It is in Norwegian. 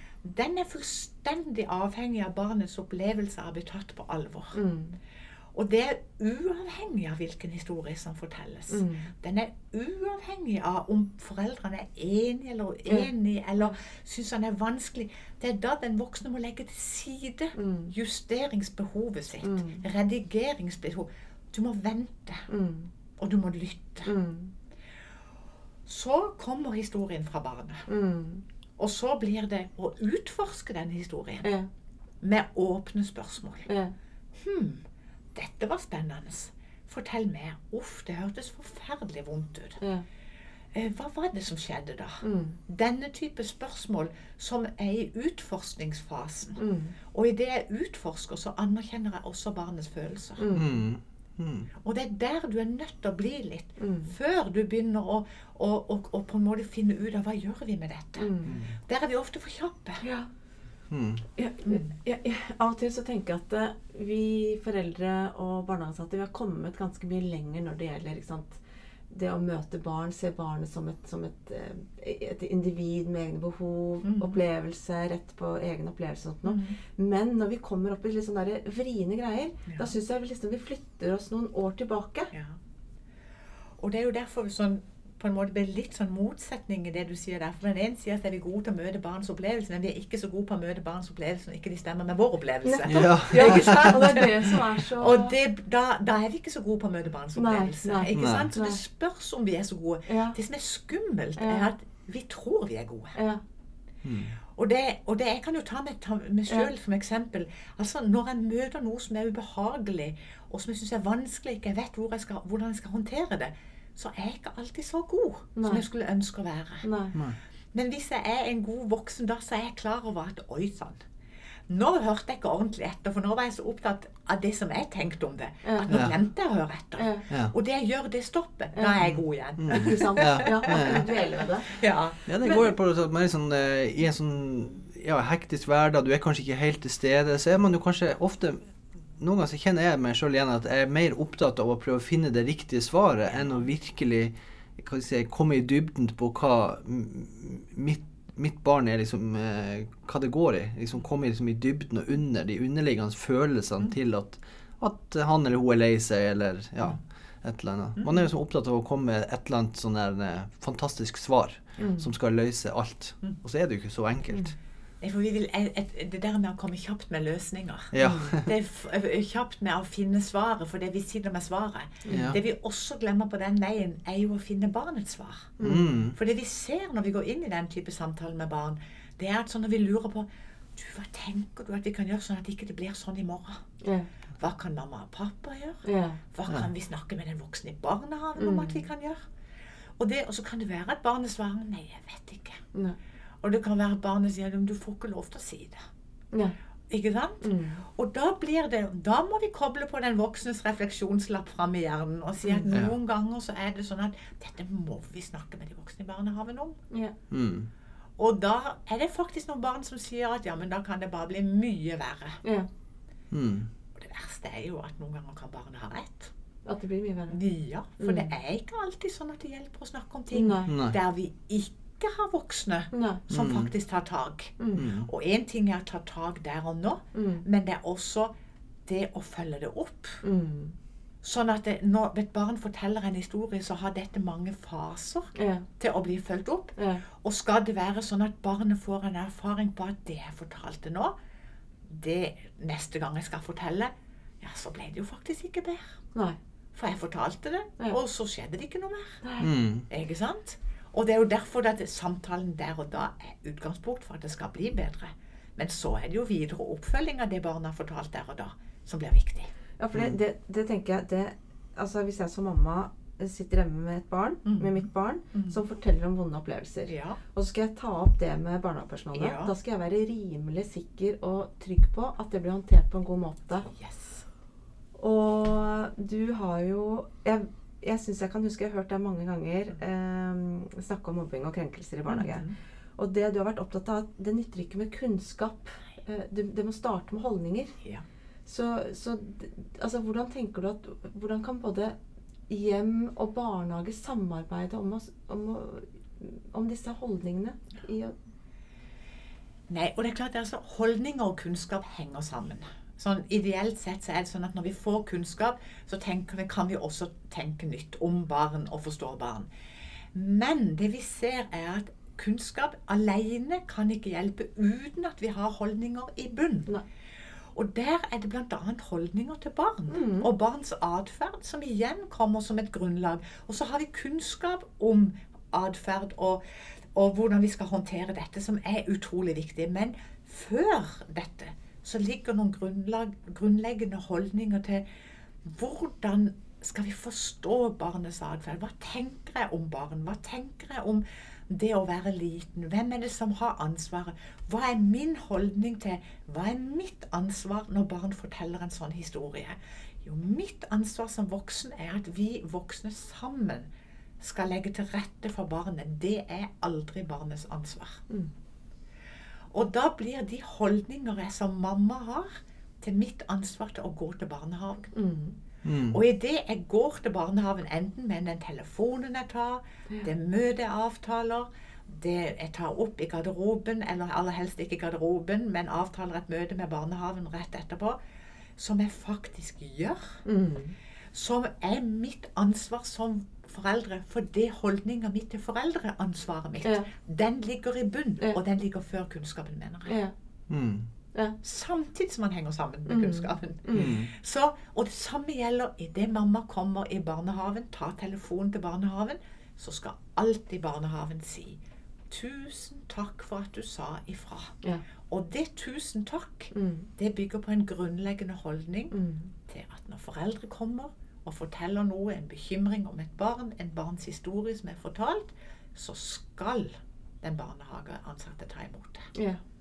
den er fullstendig avhengig av barnets opplevelse av å bli tatt på alvor. Mm. Og det er uavhengig av hvilken historie som fortelles. Mm. Den er uavhengig av om foreldrene er enige eller uenige, uenige, eller syns han er vanskelig. Det er da den voksne må legge til side Mm. justeringsbehovet sitt, Mm. redigeringsbehov. Du må vente, Mm. og du må lytte. Mm. Så kommer historien fra barnet. Mm. Og så blir det å utforske den historien Ja. med åpne spørsmål. Ja. Hm, dette var spennende. Fortell mer. Uff, det hørtes forferdelig vondt ut. Ja. Eh, Hva var det som skjedde da? Mm. Denne type spørsmål som er i utforskningsfasen. Mm. Og i det jeg utforsker, så anerkjenner jeg også barnets følelser. Mm. Mm. Og det er der du er nødt til å bli litt, Mm. før du begynner å, å, å, å på en måte finne ut av hva gjør vi med dette. Mm. Der er vi ofte for kjappe. Ja. Mm. Jeg, jeg, ja. Av og til så tenker jeg at eh, vi foreldre og barnehageansatte vi har kommet ganske mye lenger når det gjelder ikke sant? det å møte barn, se barnet som et, som et, eh, et individ med egne behov, mm. opplevelse, rett på egen opplevelse og sånt noe. Mm. Men når vi kommer opp i litt sånne vriene greier, Ja. da syns jeg vi liksom vi flytter oss noen år tilbake. Ja. Og det er jo derfor vi sånn, på en måte blir litt sånn motsetning i det du sier der. For den ene sier at er vi gode til å møte barns opplevelse, men vi er ikke så gode på å møte barns opplevelse når ikke de stemmer med vår opplevelse. Ja. Ja, ikke sant? Og det er det som er så Og det, da, da er vi ikke så gode på å møte barns opplevelse. nei. ikke Nei. Så det spørs om vi er så gode. Ja. Det som er skummelt, Ja. er at vi tror vi er gode. Ja. Mm. Og det, og det jeg kan jo ta meg, ta meg sjøl Ja. som eksempel. Altså Når jeg møter noe som er ubehagelig, og som jeg syns er vanskelig, ikke jeg vet hvor jeg skal, hvordan jeg skal håndtere det, så er jeg ikke alltid så god Nei. som jeg skulle ønske å være. Nei. Nei. Men hvis jeg er en god voksen, da så er jeg klar over at oi sann. Nå hørte jeg ikke ordentlig etter, for nå var jeg så opptatt av det som jeg tenkte om det, Ja. at nå Ja. glemte jeg å høre etter. Ja. Ja. Og det jeg gjør, det stopper. Da er jeg god igjen. Ikke sant? Ja. Ja, man dueller med det. Ja. Ja, det går jo på at man er sånn, eh, i en sånn ja, hektisk hverdag, du er kanskje ikke helt til stede, så er man jo kanskje ofte Noen ganger så kjenner jeg meg sjøl igjen at jeg er mer opptatt av å prøve å finne det riktige svaret enn å virkelig si, komme i dybden på hva mitt, mitt barn er liksom eh, Hva det går i. Liksom Komme liksom i dybden og under de underliggende følelsene til at, at han eller hun er lei seg, eller ja, et eller annet. Man er jo opptatt av å komme med et eller annet sånn der eh, fantastisk svar som skal løse alt. Og så er det jo ikke så enkelt. Nei, For vi vil, et, et, det der med å komme kjapt med løsninger Ja. Det er kjapt med å finne svaret, for det vi sitter med svaret. Ja. Det vi også glemmer på den veien, er jo å finne barnets svar. Mm. For det vi ser når vi går inn i den type samtale med barn, det er at sånn når vi lurer på du, Hva tenker du at vi kan gjøre sånn at ikke det blir sånn i morgen? Ja. Hva kan mamma og pappa gjøre? Ja. Hva kan vi snakke med den voksne i barnehagen om at vi kan gjøre? Og, det, og så kan det være at barnet svarer nei, jeg vet ikke. Nei. Og det kan være at barnet sier du får ikke lov til å si det. Ja. Ikke sant? Mm. Og da blir det Da må vi koble på den voksnes refleksjonslapp fram i hjernen og si at Ja. noen ganger så er det sånn at dette må vi snakke med de voksne i barnehagen om. Ja. Mm. Og da er det faktisk noen barn som sier at ja, men da kan det bare bli mye verre. ja. Mm. Og det verste er jo at noen ganger kan barnet ha rett. At det blir mye verre. Ja, for Mm. det er ikke alltid sånn at det hjelper å snakke om ting. Nei. der vi ikke har voksne Nei. som Mm. faktisk tar tak. Mm. Og én ting er å ta tak der og nå, Mm. men det er også det å følge det opp. Mm. Sånn at det, når et barn forteller en historie, så har dette mange faser Ja. til å bli fulgt opp. Ja. Og skal det være sånn at barnet får en erfaring på at det jeg fortalte nå, det neste gang jeg skal fortelle, ja, så ble det jo faktisk ikke bedre. Nei. For jeg fortalte det, Ja. og så skjedde det ikke noe mer. Mm. Ikke sant? Og det er jo derfor at samtalen der og da er utgangspunkt for at det skal bli bedre. Men så er det jo videre oppfølging av det barna har fortalt der og da, som blir viktig. Ja, for det, det, det tenker jeg det, altså Hvis jeg som mamma sitter hjemme med et barn, mm. med mitt barn, mm. som forteller om vonde opplevelser, Ja. og så skal jeg ta opp det med barnehagepersonalet, Ja. da skal jeg være rimelig sikker og trygg på at det blir håndtert på en god måte. Yes. Og du har jo Jeg, jeg syns jeg kan huske jeg har hørt deg mange ganger eh, snakke om mobbing og krenkelser i barnehage. Mhm. Og det du har vært opptatt av, at det nytter ikke med kunnskap. Eh, det, det må starte med holdninger. Ja. Så, så altså, hvordan tenker du at Hvordan kan både hjem og barnehage samarbeide om, oss, om, om disse holdningene? I, Nei, og det er klart altså, Holdninger og kunnskap henger sammen. Sånn, ideelt sett så er det sånn at når vi får kunnskap, så vi, kan vi også tenke nytt om barn og forstå barn. Men det vi ser, er at kunnskap alene kan ikke hjelpe uten at vi har holdninger i bunn. Og der er det bl.a. holdninger til barn. mm. Og barns atferd, som igjen kommer som et grunnlag. Og så har vi kunnskap om atferd og, og hvordan vi skal håndtere dette, som er utrolig viktig. Men før dette så ligger noen grunnleggende holdninger til hvordan skal vi forstå barnets atferd? Hva tenker jeg om barn? Hva tenker jeg om det å være liten? Hvem er det som har ansvaret? Hva er min holdning til Hva er mitt ansvar når barn forteller en sånn historie? Jo, mitt ansvar som voksen er at vi voksne sammen skal legge til rette for barnet. Det er aldri barnets ansvar. Mm. Og da blir de holdninger jeg som mamma har, til mitt ansvar til å gå til barnehagen. Mm. Mm. Og idet jeg går til barnehagen, enten med den telefonen jeg tar, det møtet jeg avtaler, det jeg tar opp i garderoben, eller aller helst ikke i garderoben, men avtaler et møte med barnehagen rett etterpå, som jeg faktisk gjør, Mm. som er mitt ansvar som foreldre, for det holdninga mi til foreldreansvaret mitt, Ja. den ligger i bunn, Ja. og den ligger før kunnskapen, mener jeg. Ja. Mm. Ja. Samtidig som man henger sammen med Mm. kunnskapen. Mm. Så, og det samme gjelder idet mamma kommer i barnehaven, tar telefonen til barnehaven, så skal alltid barnehaven si 'Tusen takk for at du sa ifra'. Ja. Og det 'tusen takk' Mm. det bygger på en grunnleggende holdning Mm. til at når foreldre kommer og forteller noe, en bekymring om et barn, en barns historie som er fortalt, så skal den barnehageansatte ta imot det. Ja.